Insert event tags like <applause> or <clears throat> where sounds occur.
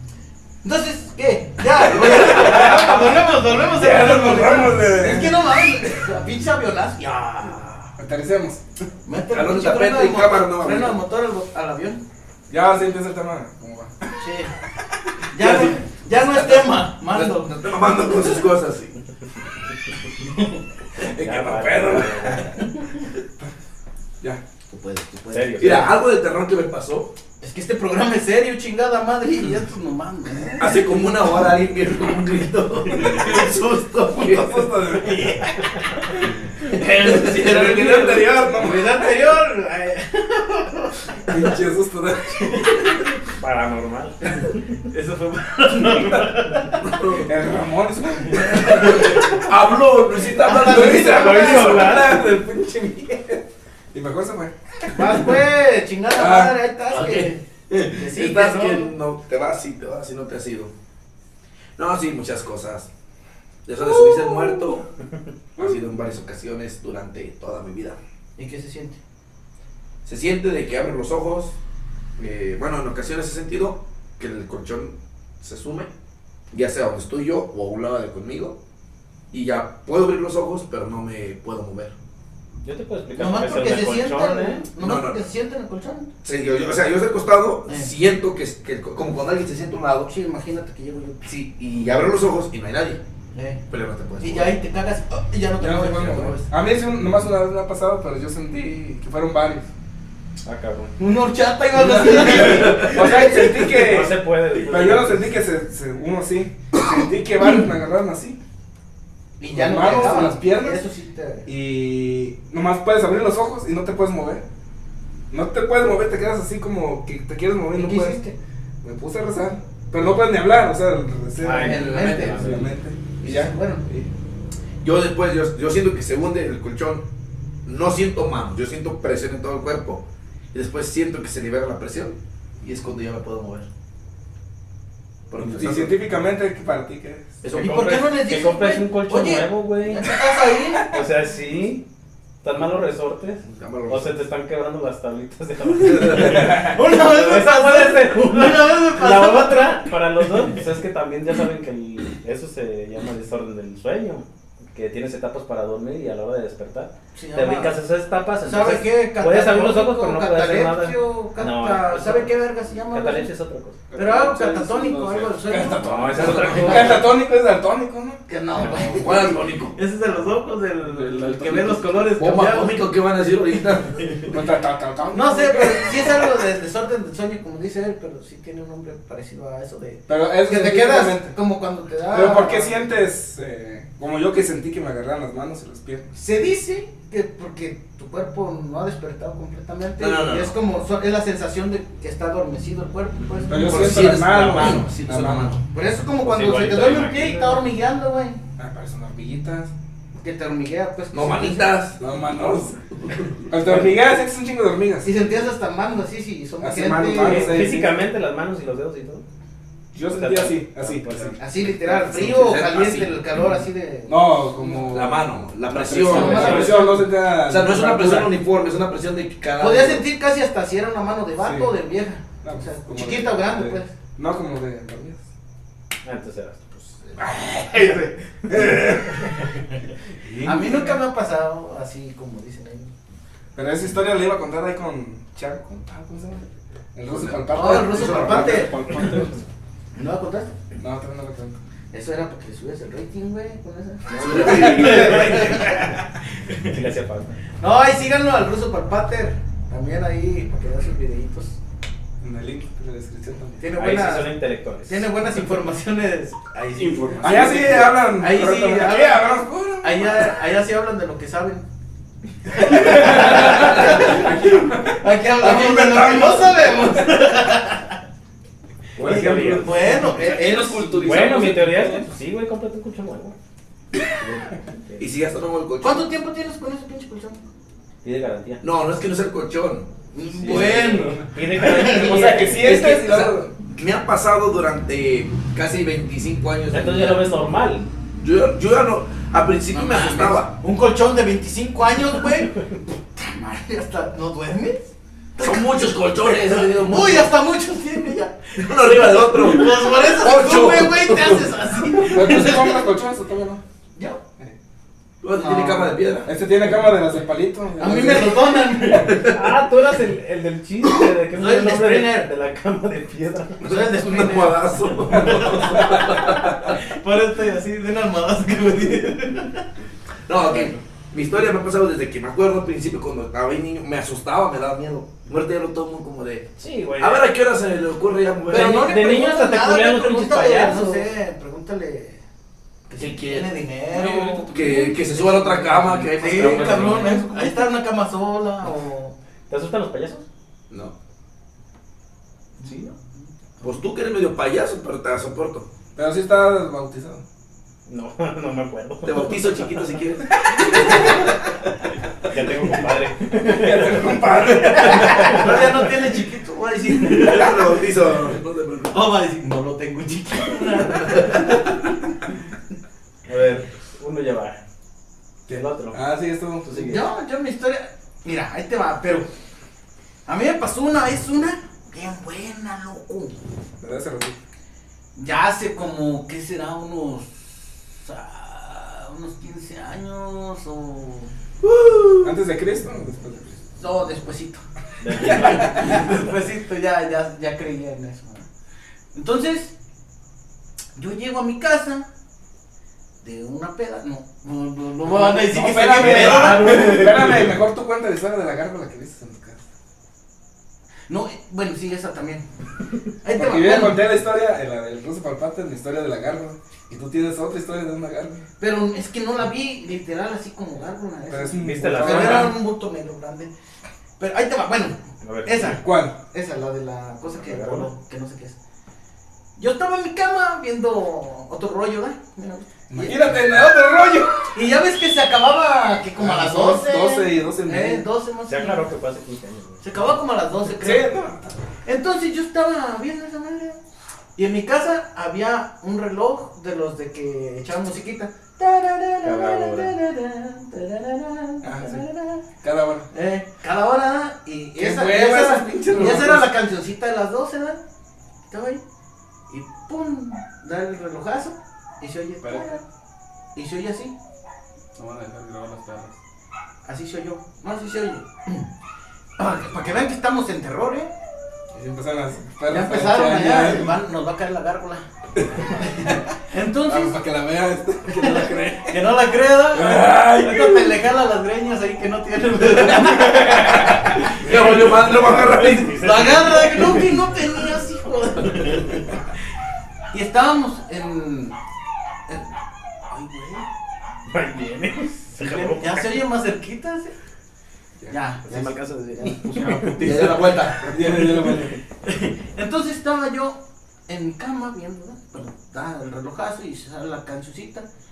Entonces, ¿qué? Ya, güey. volvemos, volvemos a Ya la nos borramos de- Es que no mames, la pincha violación. Ya. Aterricemos. Mete Jalón pinche tapete freno de y cámara, no motor- mames. Freno de motor al, bo- al avión. Ya, sí empieza el tema. ¿Cómo <laughs> va? Che. Ya, no, ya no es tema, mando. Nos está mamando con sus cosas. sí. Eh, Ya, que no vale, pedo, güey. güey. Ya. Tú puedes, tú puedes. Serio. Mira, algo de terror que me pasó. Es que este programa es serio, chingada madre. Y ya tú no mames. <laughs> ¿eh? Hace como una hora alguien vio como un <laughs> <laughs> grito. Un susto. Puto susto de mí. El, En el video anterior, no El video anterior. eh, Pinche susto de Paranormal. Eso fue. El Ramón es un. Habló, Luisita habla. Lo hizo, lo hizo hablar. del pinche mierda. Y mejor se fue. Vas pues, chingada Ah, madre, ahí estás. ok. que- que sí, <laughs> Estás que que no. no te vas y te vas y no te has ido. No, sí, muchas cosas. De eso de subirse al muerto ha sido en varias ocasiones durante toda mi vida. ¿Y qué se siente? Se siente de que abres los ojos. eh, bueno, en ocasiones he sentido que el colchón se sume, ya sea donde estoy yo o a un lado de conmigo. Y ya puedo abrir los ojos, pero no me puedo mover. Yo te puedo explicar Nomás lo que porque es se el del colchón, sienta. ¿eh? Nomás No, no. porque se siente en el colchón. Sí, yo- yo- o sea, yo estoy acostado, Eh. siento que, es- que el co- como cuando alguien se siente a un lado. Sí, imagínate que llego yo. Sí, y abro los ojos y no hay nadie. Eh, Pero no te puedes Y mover. ya ahí te cagas oh, y ya no te Ya no se mueves. puede mover. A mí sí, un- nomás una vez me ha pasado, pero yo sentí que fueron varios. Ah, cabrón. Un horchata iba a decir. <laughs> O sea, sentí que. No se puede. Pero yo no sentí que se, se- uno así. Sentí que varios me agarraron así. Y ya no Manos, te dejaban. las piernas. Eso sí te. Y nomás puedes abrir los ojos y no te puedes mover. No te puedes mover, te quedas así como que te quieres mover ¿Y y no qué puedes. hiciste? Me puse a rezar. Pero no puedes ni hablar, o sea, el recero. Ay, en la mente, mente. en la mente. Y ya. Bueno. Y- Yo después, yo, yo siento que se hunde el colchón. No siento mano, yo siento presión en todo el cuerpo. Y después siento que se libera la presión. Y es cuando ya me puedo mover. Porque Y, científicamente, ¿qué para ti qué <laughs> es? eso, ¿Y por qué no les Que dices? compres güey? un colchón Oye, nuevo, güey. ¿Estás ahí? O sea, sí. Están malos resortes. O se te están quebrando las tablitas <laughs> de la Una vez me Esa pasó. puede ser una. Una vez me pasó. La otra, para los dos, pues es que también ya saben que el- eso se llama desorden del sueño. que tienes etapas para dormir y a la hora de despertar. Se Te llama- brincas esas etapas, entonces ¿Sabe qué? puedes abrir los ojos, pero no puedes hacer nada. Catalepsio, cata- No, eso- ¿Sabe qué verga se llama? Catalepsia es otra cosa. Pero algo catatónico, algo del sueño. No, esa es otra <laughs> cosa. Catatónico es daltónico, ¿no? Que no, güey. ¿Cuál daltónico? <laughs> Ese es de los ojos, del, El- el que ve los colores. Bomba cambiados. atómica, ¿qué van a decir ahorita? No, Pues, ta- ta- ta- ta- No sé, pero sí es algo de desorden del sueño, como dice él, pero sí tiene un nombre parecido a eso de... Pero eso Que te quedas Ah. científicamente. como cuando te da... Pero ¿por qué sientes, eh, como yo que sentí que me agarraron las manos y las piernas? Se dice que porque tu cuerpo no ha despertado completamente. No, no, no, y es no. como, so- es la sensación de que está adormecido el cuerpo. Pues. Pero yo Porque siento sí, las es Pues la manos, mano, güey. sí, La es la mano. mano. Pero eso es como Sí, cuando se te igualito duele de un pie y máquina. está hormigueando, güey. Ah, parecen hormiguitas. Que te hormiguea, pues. que No, se- manitas. No, manos. pues. <laughs> Las hormigas, es un chingo de hormigas. Si sentías hasta mando así, si son Hace gente. mano, Ah, mano, sí. Físicamente las manos y los dedos y todo. Yo sentí así, así, Ah, así. Así literal, pues Sí, frío sí, o sí, caliente, así. el calor así de. No, como... La mano, la No, presión. no es la O presión, no sentía... O sea, no es una presión uniforme, es una presión de cada... Podías sentir casi hasta si era una mano de vato Sí. o de vieja. No, o sea, como chiquita de- o grande, de- pues. No, como de hormigas. Antes eras <laughs> tú, pues. A mí nunca me ha pasado así como dicen ellos. Pero esa historia la iba a contar ahí con Chaco, con Paco, ¿cómo se llama? El ruso palpante. Oh, el ruso Palpante. Palpante. ¿No la contaste? No, todavía no lo cuento. Eso era porque subías el rating, güey, con esa. <laughs> Sí le hacía falta. No, y síganlo al ruso Palpater. También ahí, para que vea sus videitos. En el link de la descripción también. Tiene Ahí sí buenas, son intelectuales. tiene buenas informaciones. Ahí sí. Información. Allá Ah, sí hablan. Ahí sí, pero también Aquí hablan. hablamos puro. Allá, allá sí hablan de lo que saben. Aquí hablamos de lo que no sabemos. Buenas teorías. Bueno, eh, eh, nos culturizamos. Bueno, mi teoría es que pues, sí, güey, cómprate un <laughs> colchón nuevo. Y si gastaron el colchón. ¿cuánto tiempo tienes con ese pinche colchón? Pide garantía. No, no es que no es el colchón. Bueno. Pide garantía. O sea, que Es sientes que, y o sea, luego- me ha pasado durante casi 25 años. de mi Entonces ya lo vida. ves normal. Yo, yo ya no, al principio me asustaba. Un colchón de 25 años, güey. Puta madre, hasta no duermes. Son muchos colchones, he <laughs> tenido muchos. Uy, hasta muchos tiene ya. uno arriba del otro. Pues por eso Ocho. tú, güey, güey, te haces así. Pero tú sí compras colchones o todavía no. Yo. Luego tiene No. cama de piedra. Este tiene cama de las de palito. A mí me los donan. Ah, tú eras el, el del chiste de que Soy el nombre de, Springer. de la cama de piedra. Entonces Un almohadazo. Por estoy así de una almohadazo que me <laughs> No, ok. Mi historia me ha pasado desde que me acuerdo al principio cuando estaba ahí niño. Me asustaba, me daba miedo. Muerte ya lo tomo como de. Sí, güey. Ah, A ver a qué hora se le ocurre ya mover. Pero no- de niño niños hasta te culean los pinches payasos. No sé, eh, pregúntale. ¿Qué si quiere? tiene dinero. que, que se suba a la otra cama, que hay más Sí, camas. cabrón, ahí- ahí está una cama sola o. ¿Te asustan los payasos? No. Sí. Pues tú que eres medio payaso, pero te la soporto. Pero sí estás bautizado. <laughs> <laughs> No, no me acuerdo. Te bautizo chiquito si quieres. Ya tengo compadre. No, ya no tiene chiquito, voy a decir. Yo te bautizo. No te preocupes. No, va a decir, no lo tengo chiquito. A ver, uno ya va. El otro. Ah, sí, esto. Pues Tú sigue. Yo, yo mi historia. Mira, ahí te va, pero. A mí me pasó una vez una. Bien buena, loco. Pero hace ratito. Ya hace como, ¿qué será? Unos. ah, unos 15 años o. ¿Antes de Cristo o después de Cristo? No, despuesito. Del mismo. <laughs> Despuésito Pues ya, ya, ya creía en eso. ¿no? Entonces, yo llego a mi casa de una peda. No, no, no, no me van a decir No, que estoy espérame, bien pedo. espérame, espérame, mejor tú cuenta la historia de la gárgola que viste en tu casa. No, eh, bueno, sí, esa también. Ahí te va. Porque yo ya bueno, conté la historia, eh, la del ruso palpante, la historia de la gárgola. Y tú tienes otra historia de una gárgola. pero es que no la vi literal así como gárgola. Pero esa. es un- Viste la- Pero Ah, era bueno. un botonero grande. Pero ahí te va, bueno, A ver. esa, ¿Cuál? esa, la de la cosa que, ¿La gárgola? que no sé qué es. Yo estaba en mi cama viendo otro rollo, ¿verdad? Mira, Imagínate, en el otro rollo. Y ya ves que se acababa que como a las 12. 12 y 12 y media. Eh, 12 más o Se menos. aclaró que fue hace 15 años. güey. Se acababa como a las 12, Sí, creo. no. Entonces yo estaba viendo esa madre. Y en mi casa había un reloj de los de que echaban musiquita. Ah, Cada hora. Eh, cada hora, y Qué esa, hueva esa, esas y pinches esa era relojes. la cancioncita de las 12, ¿verdad? Estaba ahí, y pum, da el relojazo, y se oye, Espera. y se oye así, No van a dejar grabar las perras. Así se oyó. No, así se oye. <clears throat> Ah, Para que vean que estamos en terror, ¿eh? Y ya empezaron las perras. Ya empezaron a allá, echar, van- nos va a caer la gárgola. <laughs> Ah, Entonces, para que la veas. este, Que no la cree. que no la crea. Ay, Ahorita te le jala las greñas ahí que no tienen. Ya volvió más, lo va a agarrar. La agarra, que no, que no tenías, hijo. Y estábamos en. en- Ay, güey. Ahí viene. Se acabó. Ya se oye más cerquita, ¿sí? Ya, Así ya me se- alcanza desde Ya dio la vuelta. Ya le dio la vuelta. Entonces estaba yo en mi cama viendo, ¿no? Bueno, da el relojazo y sale la cancioncita.